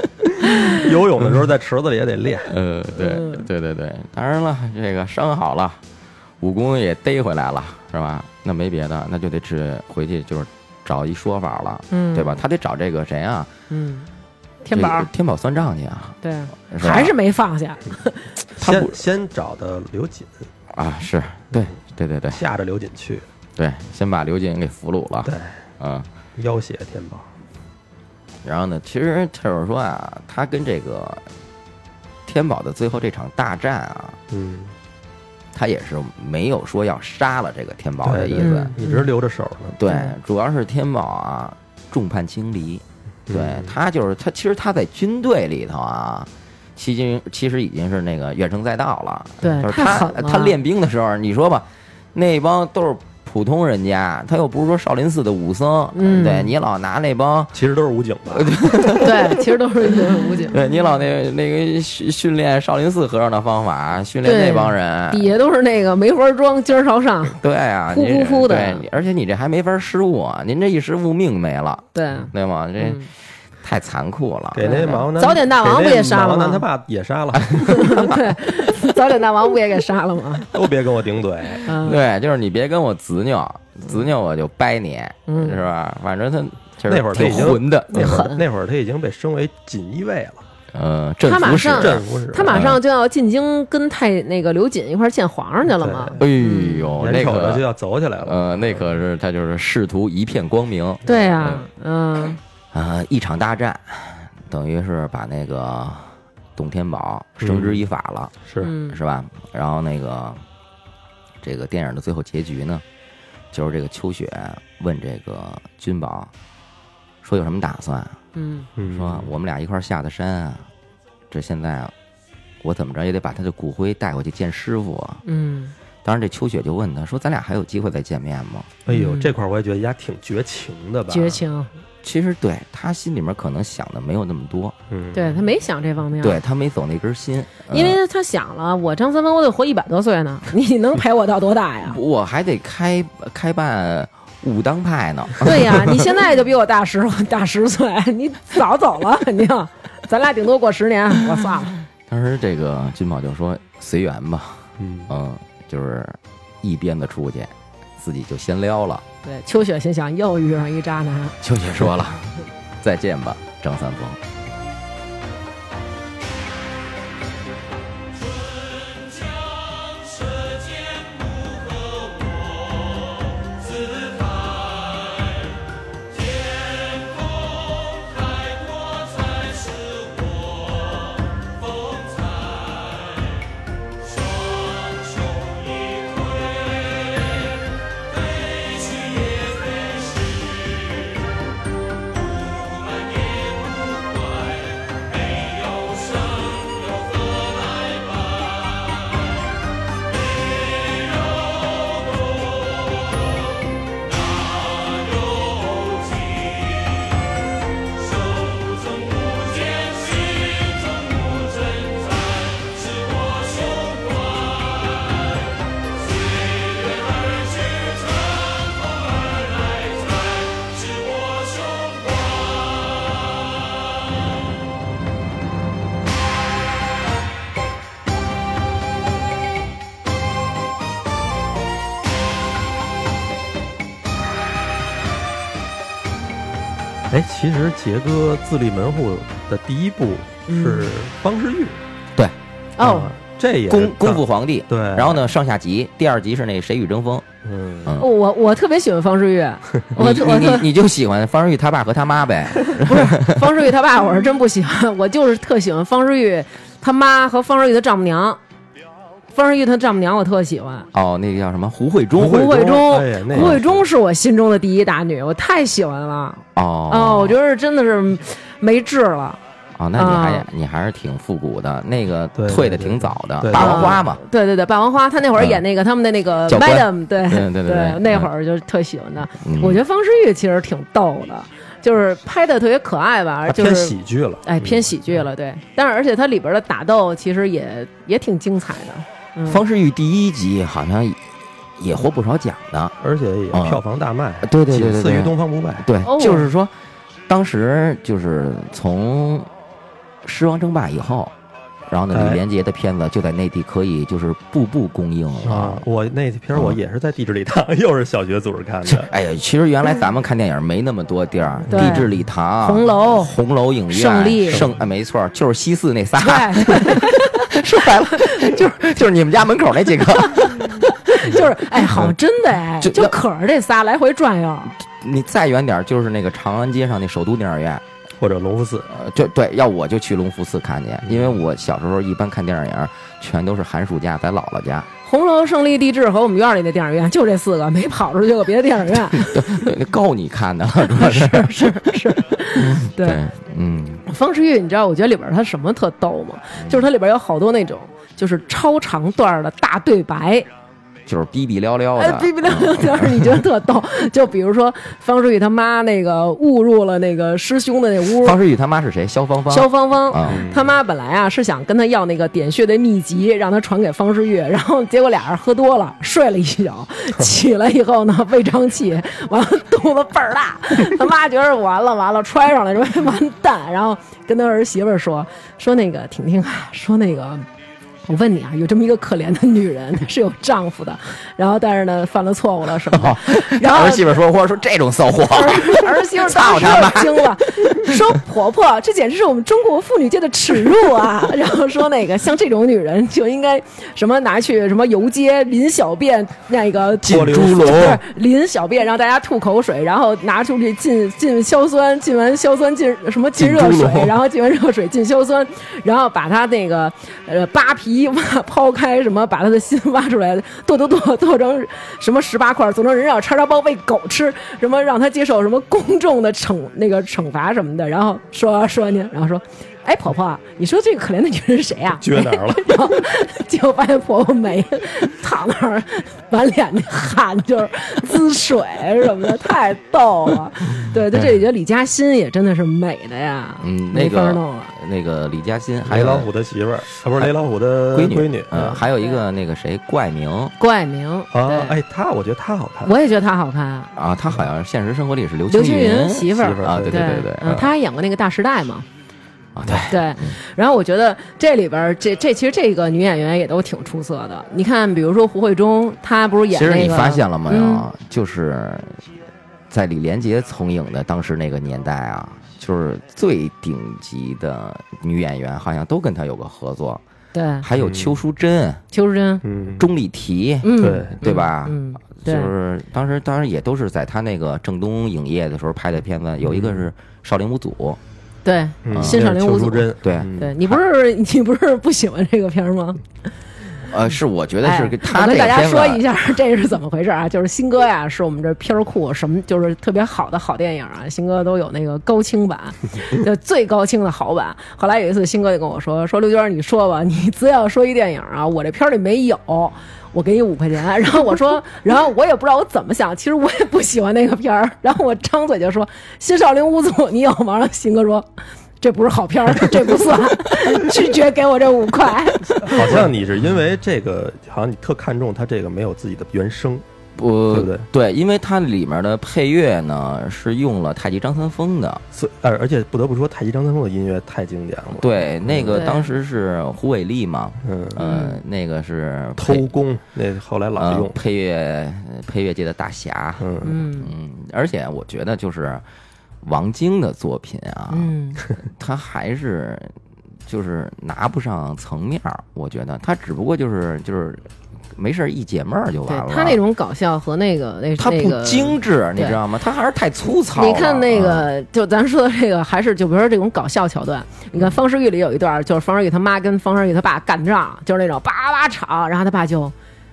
游泳的时候在池子里也得练。呃，对嗯对对对，当然了，这个伤好了，武功也逮回来了，是吧？那没别的，那就得去回去就是找一说法了，嗯，对吧？？他得找这个谁啊？嗯，天宝这个，天宝算账去啊，对，吧还是没放下，他不先先找的刘瑾，啊，是对对对对吓着刘瑾去，对，先把刘瑾给俘虏了，对，嗯，要挟天宝。然后呢，其实就是说啊，他跟这个天宝的最后这场大战啊，嗯，他也是没有说要杀了这个天宝的对意对思，嗯一直留着手呢。对嗯，主要是天宝啊众叛亲离，对嗯他就是他，其实他在军队里头啊，其实其实已经是那个怨声载道了。对就是哎太他狠了他练兵的时候，你说吧，那帮都是普通人家，他又不是说少林寺的武僧，嗯对你老拿那帮。其实都是武警吧？对，其实都是武警，对你老那那个训训练少林寺和尚的方法，训练那对帮人，底下都是那个梅花桩，今儿朝上，对啊，呼呼你呼的对，你而且你这还没法失误啊，您这一失误命没了，对，对吗？这嗯太残酷了。给那马王南早点大王给那不也杀了吗马王南他爸也杀了，对，早点大王不也给杀了吗？都别跟我顶 嘴。嗯，对，就是你别跟我执拗，执拗我就掰你，嗯是吧？反正他就是那会儿他挺已经混的，那会儿狠那会儿他已经被升为锦衣卫了，呃，镇他马服使，上镇服使。嗯他马上就要进京跟太那个刘瑾一块儿见皇上去了嘛。哎嗯呦，那眼瞅着就可要走起来了。呃，那可是他就是仕途一片光明啊、对啊，嗯呃一场大战，等于是把那个董天宝绳嗯之以法了，是，嗯是吧？然后那个这个电影的最后结局呢，就是这个秋雪问这个君宝说有什么打算，嗯嗯，说我们俩一块儿下的山啊，这现在我怎么着也得把他的骨灰带回去见师傅啊。嗯当时这秋雪就问他说：“咱俩还有机会再见面吗哎呦，嗯这块儿我也觉得丫挺绝情的吧？绝，情，？”其实对他心里面可能想的没有那么多，嗯，对他没想这方面，对，他没走那根心，呃因为他想了，我张三丰我得活一百多岁呢， 你能陪我到多大呀？我还得开开办武当派呢。对呀，你现在就比我大十大十岁，你早走了肯定，咱俩顶多过十年，我算 了。当时这个君宝就说：“随缘吧，嗯，嗯，就是一鞭子出去，自己就先撩了。对，秋雪心想又遇上一渣男，”秋雪说了：“再见吧，张三丰。”哎，其实杰哥自立门户的第一步是方世玉，嗯哦，啊，这也是功功夫皇帝。对，然后呢，上下集，第二集是那谁与争锋，嗯，嗯我我特别喜欢方世玉，我我你你你特你就喜欢方世玉他爸和他妈呗，方世玉他爸我是真不喜欢，我就是特喜欢方世玉他妈和方世玉的丈母娘，方世玉他丈母娘我特喜欢。哦，那个叫什么胡慧中，胡慧中哎呀，那胡慧中是我心中的第一大女，我太喜欢了。哦哦，我觉得真的是没治了。哦，那你还、啊你还是挺复古的，那个对对退的挺早的，对对霸王花嘛，对对对，霸王花，他那会儿演那个、他们的那个教官 Madam，对对对对对那会儿就特喜欢他。嗯我觉得方世玉其实挺逗的，就是拍的特别可爱吧，他就啊偏是喜嗯剧了，哎偏喜剧了，对。但是而且它里边的打斗其实也也挺精彩的，嗯，方世玉第一集好像也也获不少奖呢，而且也啊票房大卖，对对对仅对次于对，东方不败，对，哦就是说，当时就是从《狮王争霸》以后，然后呢，哎李连杰的片子就在内地可以就是步步供应啊了，。我那片儿我也是在地质礼堂， 又是小学组织看的，哎呀，其实原来咱们看电影没那么多地儿，对地质礼堂、红楼红楼影院、胜利胜，哎没错，就是西四那仨，对， 说白了就是就是你们家门口那几个。 就是哎，好像真的哎，这就可着这仨来回转悠，你再远点儿就是那个长安街上那首都电影院，或者龙福寺，呃，就对，要我就去隆福寺看去，因为我小时候一般看电影全都是寒暑假在姥姥家。 红楼胜利地质和我们院里的电影院就这四个，没跑出去过别的电影院。对，够你看的 了，主要是是是，对，，嗯，方世玉，你知道，我觉得里边儿他什么特逗吗？就是它里边儿有好多那种就是超长段儿的大对白，就是逼逼撩撩哎的，，哔哔亮亮的，你觉得特逗。就比如说方世玉他妈那个误入了那个师兄的那屋，方世玉他妈是谁？肖芳芳。萧芳芳。啊，他妈本来啊是想跟他要那个点穴的秘籍，让他传给方世玉， 然后结果俩人喝多了，睡了一宿， 起来以后呢胃胀气， 完了肚子倍儿大， 他妈觉得完了完了，揣上了说完蛋，然后跟他儿媳妇儿说说那个婷婷啊，说那个。我问你啊，有这么一个可怜的女人， 她是有丈夫的，然后但是呢犯了错误了什么的，然后 儿媳妇说：“或者说这种骚货， 儿儿媳妇当时就惊了，说婆婆，这简直是我们中国妇女界的耻辱啊！ 然后说那个像这种女人就应该什么拿去什么游街淋小便，那个浸流猪水笼不是淋小便让大家吐口水，然后拿出去浸浸硝酸，浸完硝酸进什么进热浸猪水，笼然后浸完热水进硝酸，然后把它那个呃扒皮一挖抛开什么，把他的心挖出来，剁剁剁剁成什么十八块，做成人肉叉烧包喂狗吃，什么让他接受什么公众的惩那个惩罚什么的。然后说说完您，然后说，哎，婆婆，你说这个可怜的女人是谁啊呀、撅哪儿 了？然后结果发现婆婆没躺那儿，满脸那汗就是滋水什么的，太逗 了。对，在这里觉得李嘉欣也真的是美的呀，嗯，那没法个弄了。那个李嘉哎欣，还雷有老虎的媳妇儿，啊，不是雷老虎的闺女，闺啊女嗯，还有一个那个谁，怪明怪名啊对，哎，她我觉得她好看，我也觉得她好看啊，啊，他好像现实生活里是刘刘青青云媳妇媳妇儿儿。啊，对对对对，嗯，她还演过那个《大时代》嘛，啊，对，对。然后我觉得这里边儿这这其实这个女演员也都挺出色的。你看，比如说胡慧中，她不是演其实那你个发现了没嗯有，就是在李连杰从影的当时那个年代啊，就是最顶级的女演员好像都跟他有过合作，对还有嗯邱淑贞、邱淑贞，嗯，钟丽缇，嗯，对对吧？嗯，就对是当时，当然也都是在他那个正东影业的时候拍的片子，有一个是《少林五祖》，对嗯新上那啊林是邱无祖淑贞，对嗯对，你不是 你不是不喜欢这个片儿吗？呃，是我觉得哎是跟他我这跟个大家片说一子，下这是怎么回事啊？就是新哥呀，是我们这片儿库什么，就是特别好的好电影啊，新哥都有那个高清 版，就最高清的好版。后来有一次，新哥就跟我说：“说刘娟，你说吧，你只要说一电影啊，我这片儿里没有。”我给你五块钱，然后我说，然后我也不知道我怎么想，其实我也不喜欢那个片儿，然后我张嘴就说《新少林五祖》，你有吗？然后新哥说，这不是好片儿，这不算，拒绝给我这五块。好像你是因为这个，好像你特看重她这个没有自己的原声，不对不对呃因为它里面的配乐呢是用了太极张三丰的，所以呃而而且不得不说，太极张三丰的音乐太经典了，，对，那个对当时是胡伟立嘛，嗯，呃，那个是配偷工那后来老啊呃用，配乐配乐界的大侠，嗯，嗯 嗯，而且我觉得就是王晶的作品啊，嗯。他还是就是拿不上层面儿，我觉得他只不过就是就是没事儿一解闷儿就对完了。他那种搞笑和那个那他那不个精致，你对知道吗？他还是太粗糙了。你看那嗯个，就咱说的这个，还是就比如说这种搞笑桥段。你看方世玉里有一段，就是方世玉他妈跟方世玉他爸干仗，就是那种叭叭吵，然后他爸就